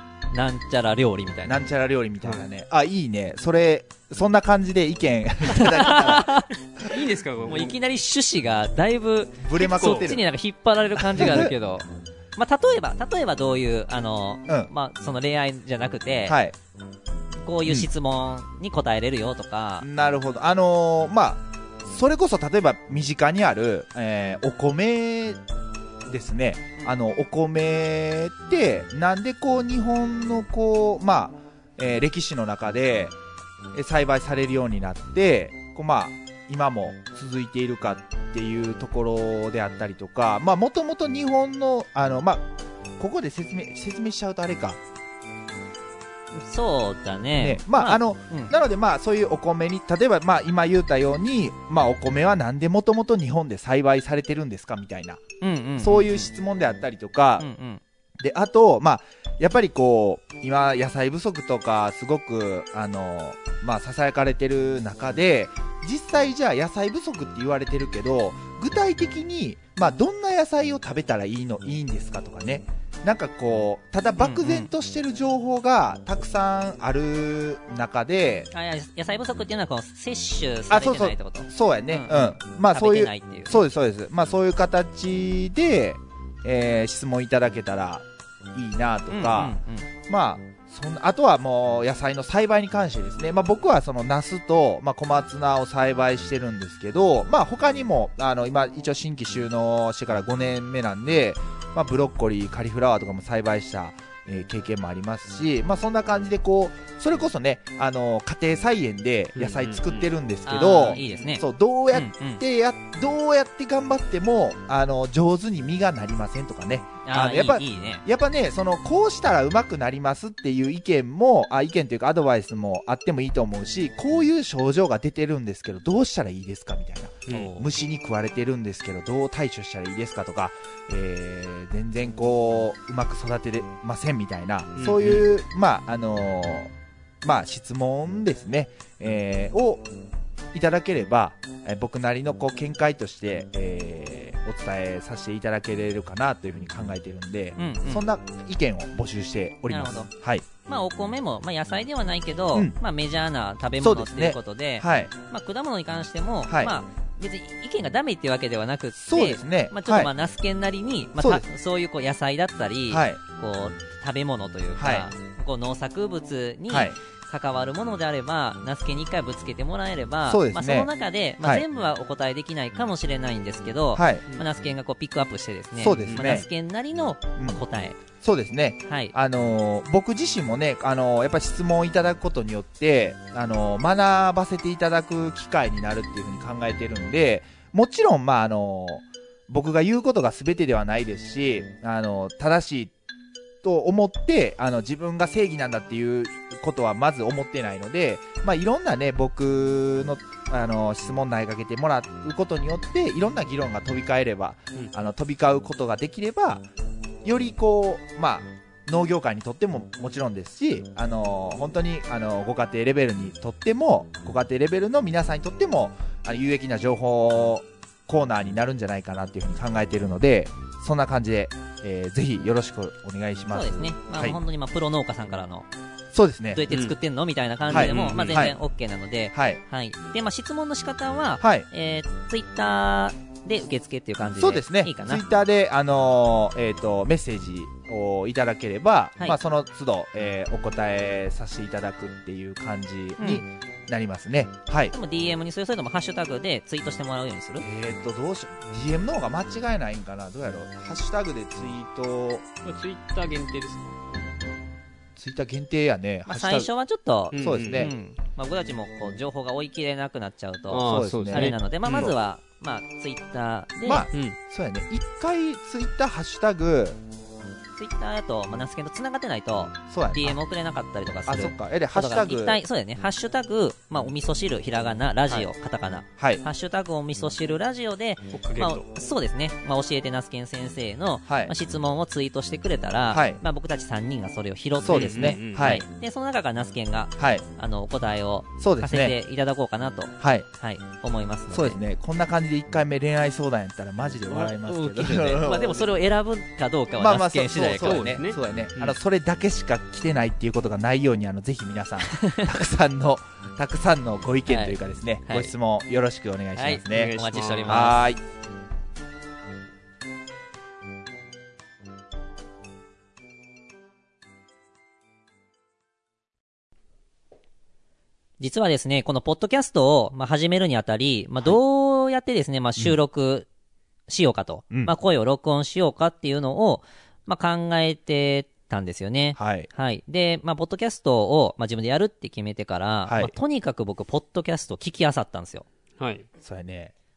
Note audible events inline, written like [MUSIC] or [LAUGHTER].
なんちゃら料理みたいな。なんちゃら料理みたいなね、あいいねそれそんな感じで意見いただけた [LAUGHS] らいいですかこれもういきなり趣旨がだいぶ、ぶれまくそっってちにるなんか引っ張られる感じがあるけど。まあ、例えば、例えばどういう、あの、うんまあ、その恋愛じゃなくて、はいこういう質問に答えれるよとか、なるほどあのーまあそれこそ例えば身近にある、えーお米ですね。あの、お米って、なんでこう、日本のこう、まあ、えー歴史の中で、えー栽培されるようになって、こう、まあ、今も続いているかっていうところであったりとか、まあ、もともと日本の、あの、まあ、ここで説明、説明しちゃうとあれか。そうだねね。。まあ、あの、の、うんなのでまあそういうお米に例えばまあ今言ったようにまあお米はなんでもともと日本で栽培されてるんですかみたいな、うんうんうんそういう質問であったりとか、うんうん。であとまあやっぱりこう今野菜不足とかすごくあのまあささやかれてる中で実際じゃあ野菜不足って言われてるけど具体的にまあどんな野菜を食べたらいいのいいんですかとかねなんかこうただ漠然としてる情報がたくさんある中で、あいや野菜不足っていうのはこう摂取されてないってことそうやね、うんうん、まあそ食うべいてうないっていうそうですそうですまあそういう形で、えー質問いただけたらいいなとか、うんうんうんまあそんなあとはもう野菜の栽培に関してですね、まあ、僕はそのナスと、まあ、小松菜を栽培してるんですけど、まあ、他にもあの今一応新規収納してから5年目なんで、まあ、ブロッコリーカリフラワーとかも栽培した、えー経験もありますし、まあ、そんな感じでこうそれこそねあの家庭菜園で野菜作ってるんですけど、あーいいですねそうどうやっうんうんてや、どうやって頑張ってもあの上手に実がなりませんとかねあーあのやっぱいいいいねやっぱねそのこうしたらうまくなりますっていう意見もあ意見というかアドバイスもあってもいいと思うしこういう症状が出てるんですけどどうしたらいいですかみたいなうん虫に食われてるんですけどどう対処したらいいですかとか、えー全然こううまく育てれませんみたいな、うんそういうまああのーまあ質問ですね、えーをいただければ、えー僕なりのこう見解として、えーお伝えさせていただけれるかなというふうに考えてるんで、うんうんそんな意見を募集しておりますなるほ。はい、まあお米も、まあ、野菜ではないけど、うんまあ、メジャーな食べそう物でっすてねいうことではい、まあ、果物に関しても、はいまあ、別に意見がダメっていうわけではなくってそうですね。まあ、ちょっとまはあナスケンなりに、まあ、そうたでそういうこう野菜だったり、い、はい、こう食べ物というか、はこう農作物にはい、関わるものであれば、ナスケに一回ぶつけてもらえればそうですねまあ、その中で、まあ、はい全部はお答えできないかもしれないんですけど、はい、まあ、ナスケンがこうピックアップしてですねそうですねまあ、ナスケンなりの、うんまあ、答え、そうですね。はい、あのー僕自身もね、あのーやっぱり質問をいただくことによって、あのー学ばせていただく機会になるっていうふうに考えてるんで、もちろん、まあ、あのー僕が言うことが全てではないですし、あのー正しいと思って、あの、自分が正義なんだっていうことはまず思ってないので、まあ、いろんなね、僕の、あのー質問投げかけてもらうことによって、いろんな議論が飛び交えれば、うんあの、飛び交うことができれば、よりこう、まあ、農業界にとってももちろんですし、あのー本当に、あのーご家庭レベルにとってもご家庭レベルの皆さんにとってもあの有益な情報コーナーになるんじゃないかなっていうふうに考えているのでそんな感じで、えーぜひよろしくお願いしそまうすですね、まあはい本当にまあプロ農家さんからのそうですねどうやって作ってんの、みたいな感じでも、はいまあ、全は然い OK なので、はいはい。で、まあ、質問の仕方は、はいえー、ツイッターで受付っていう感じで。そうですねいいかツなイ。ッターで、あのーえっとメッセージをいただければ、はいまあ、その都度、えーお答えさせていただくっていう感じにうんなりますね、はいでも DM にそれそれともハッシュタグでツイートしてもらうようにするえーっと、どうしよう。DM の方が間違いないんかなどうやろう。ハッシュタグでツイート、ツイッター限定ですツイッター限定やね。まあ、ハッシュタ最グ初はちょっと、うんそうですうね。ん。まあ、僕たちもこう情報が追いきれなくなっちゃうと、あそそううでですすあねれなねので、まあ、まずは、まあ、ツイッターで、まあ、うんそうやね。一回ツイッター、ハッシュタグ、ツイッターだと、まあ、ナスケンと繋がってないと、そうやね。 DM 送れなかったりとかすあ、あそるっ。か。え、で、ハこッシとュがタグ一。体、そうだよね。ハッシュタグ、まあ、お味噌汁、ひらがな、ラジオ、カタカナ。はい。ハッシュタグお味噌汁ラジオで、追っかけるまとあ、そうですね、まあ、教えてナスケン先生の、はいまあ、質問をツイートしてくれたら、はいまあ、僕たち3人がそれを拾っそてうでですすねね、。うんはい。でその中からナスケンがはい。あのお答えをそうでさすせね。ていただこうかなと、はい。はい、思いますのでそうですね。こんな感じで一回目恋愛相談やったらマジで笑いますけお起きるね [LAUGHS] ど。まあ、でもそれを選ぶかどうかまあはまナあ、スケそうン次第やからそうそうだそうでね。そすうねだね。うんあの、それだけしか来てないっていうことがないように、あの、ぜひ皆さん、たくさんの、たくさんのご意見というかですね、はいご質問よろしくお願いしまはいすね。お待ちしておりますはーい。実はですねこのポッドキャストを、まあ、始めるにあたり、まあ、どう、うやってですね、まあ、収録しようかと、うんまあ、声を録音しようかっていうのを、まあ、考えてたんですよね。はい。はい。で、まあ、ポッドキャストを、まあ、自分でやるって決めてから、はいまあとにかく僕、ポッドキャストを聞きあさったんですよ。はい。そうやね。